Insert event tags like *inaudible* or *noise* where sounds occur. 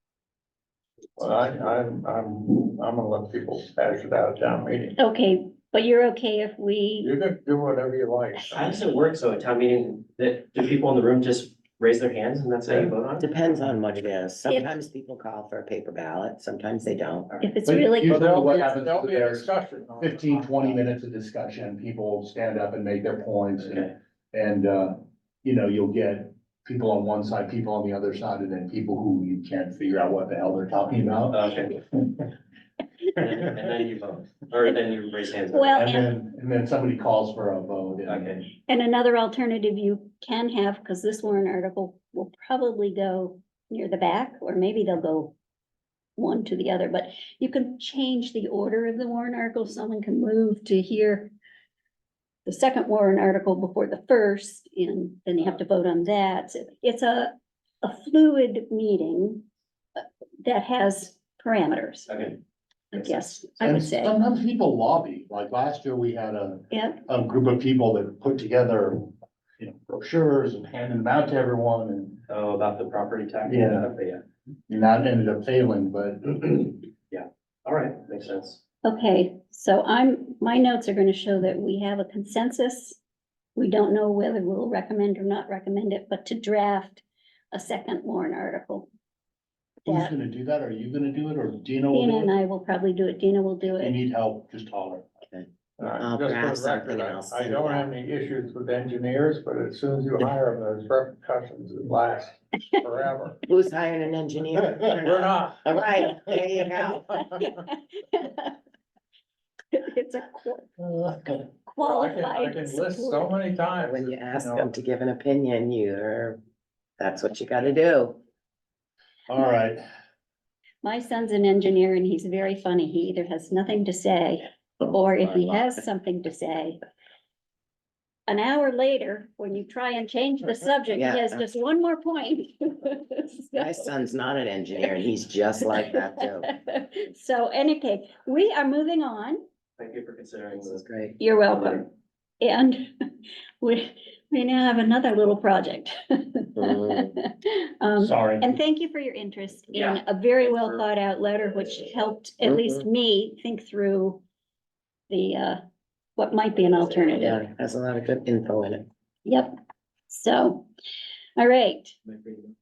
Well, I, I'm, I'm, I'm gonna let people hash it out at town meeting. Okay, but you're okay if we, You can do whatever you like. How does it work? So at town meeting, that, do people in the room just raise their hands and that's how you vote on it? Depends on what it is. Sometimes people call for a paper ballot, sometimes they don't. if it's But really, you- So there'll what be, happens there'll to be a theirs? discussion. on it. 15, 20 minutes of discussion, people stand up and make their points and, Okay, and, uh, you know, you'll get people on one side, people on the other side, and then people who you can't figure out what the hell they're talking about. Oh, okay. And and then you vote, or then you raise hands. well, And and, then, and then somebody calls for a vote. and- Okay, and another alternative you can have, because this warrant article will probably go near the back, or maybe they'll go one to the other, but you can change the order of the warrant article. Someone can move to hear the second warrant article before the first, and then you have to vote on that. It's a, a fluid meeting uh, that has parameters, okay. I guess, I And would say. sometimes people lobby, like last year, we had a, Yeah, a group of people that put together, you know, brochures and handed them out to everyone, and, Oh, about the property tax? Yeah. Okay, yeah. *clears throat* and that ended up failing, but Yeah, all right, makes sense. Okay, so I'm, my notes are gonna show that we have a consensus. We don't know whether we'll recommend or not recommend it, but to draft a second warrant article. who's Yeah. gonna do that? Are you gonna do it, or Dina will Dina do and it? I will probably do it. Dina will do If You it. need help, just holler. All right, I'll just for the draft something record, I- else I to don't that. have any issues with engineers, but as soon as you hire them, those repercussions that last *laughs* forever. Who's hiring an engineer? *laughs* We're not. All right, there you go. *laughs* It's a qu- Uh, Well, I can, I qualified can list so support. many times. When you that, ask know, them to give an opinion, you're, that's what you gotta do. All right, My son's an engineer and he's very funny. He either has nothing to say Or if he has something to say. An hour later, when you try and change the subject, he has Yeah. just one more point. *laughs* My son's not an engineer and he's just like that *laughs* too. So any case, we are moving on. Thank you for considering This is this. great. You're welcome. And *laughs* we, we now have another little project. *laughs* Mm-hmm. Um, sorry. and thank you for your interest in Yeah. a very Thanks well for- Mm-hmm. thought out letter, which helped at least me think through the, uh, what might be an alternative. Yeah, it has a lot of good info in it. Yep. So, all right. Am I free to go?